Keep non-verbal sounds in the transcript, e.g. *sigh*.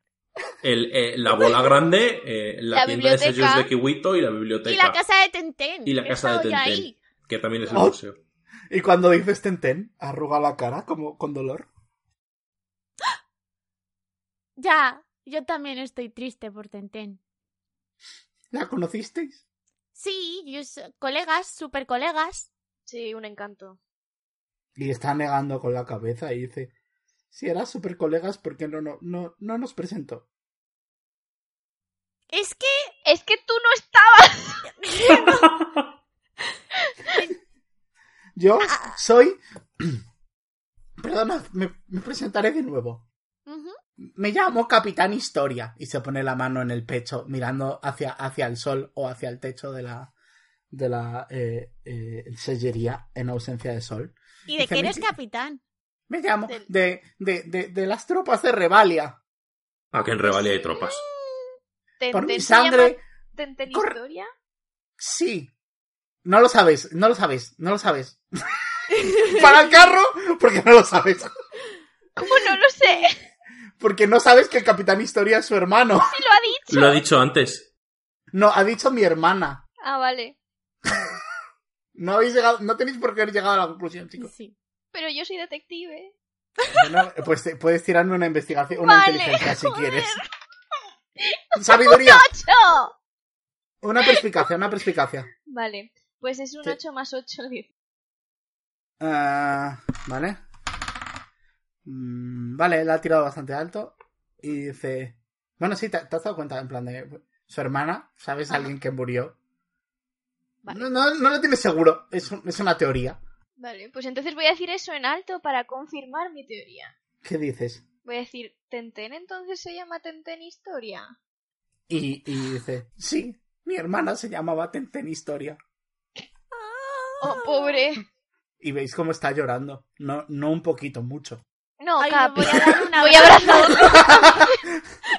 El, eh, la bola grande, eh, la, La tienda de sellos biblioteca. de Kiwito y la biblioteca. Y la casa de Tenten. Y la He casa de estado yo Tenten. ahí. Que también es el Oh. museo. Y cuando dices Tenten, arruga la cara como con dolor. Ya, yo también estoy triste por Tenten. ¿La conocisteis? Sí, yo so- colegas, super colegas. Sí, un encanto. Y está negando con la cabeza y dice, si eras super colegas, ¿por qué no, no, no, no nos presentó? Es que Es que tú no estabas. Yo Ah. *clears throat* soy... Perdona, me, me presentaré de nuevo. Ujú. Me llamo Capitán Historia. Y se pone la mano en el pecho, mirando hacia, hacia el sol o hacia el techo de la, de la eh, eh, sellería en ausencia de sol. ¿Y de Dice, qué "Me eres ll- capitán? Me llamo Del- de, de, de, de las tropas de Revalia. Ah, que en Revalia hay tropas. ¿Ten, Por mi ten- se llama sangre. ten- ten corre- historia? Sí. No lo sabes, no lo sabes, no lo sabes. Para el carro, porque no lo sabes. ¿Cómo no lo sé? *laughs* Porque no sabes que el Capitán Historia es su hermano. ¡Sí lo ha dicho! Lo ha dicho antes. No, ha dicho mi hermana. Ah, vale. No habéis llegado, no tenéis por qué haber llegado a la conclusión, chicos. Sí. *laughs* Pero yo soy detective. Bueno, pues te- puedes tirarme una investigación, una Vale, inteligencia si joder. quieres. Sabiduría, ¡Ocho! una perspicacia, una perspicacia. Vale. Pues es un Sí. 8 más *laughs* 8, 10. Ah, vale. Mm, vale, la ha tirado bastante alto. Y dice. Bueno, sí, te, te has dado cuenta, en plan de. Su hermana, ¿sabes? Ajá. Alguien que murió. Vale. No, no, no lo tienes seguro. Es, un- es una teoría. Vale, pues entonces voy a decir eso en alto para confirmar mi teoría. ¿Qué dices? Voy a decir, ¿Tenten entonces se llama Tenten Historia? Y, y dice: Sí, mi hermana se llamaba Tenten Historia. ¡Oh, pobre! Y veis cómo está llorando. No, no un poquito, mucho. No, Ay, Cap. le voy a dar un Voy a abrazo. abrazar. *laughs*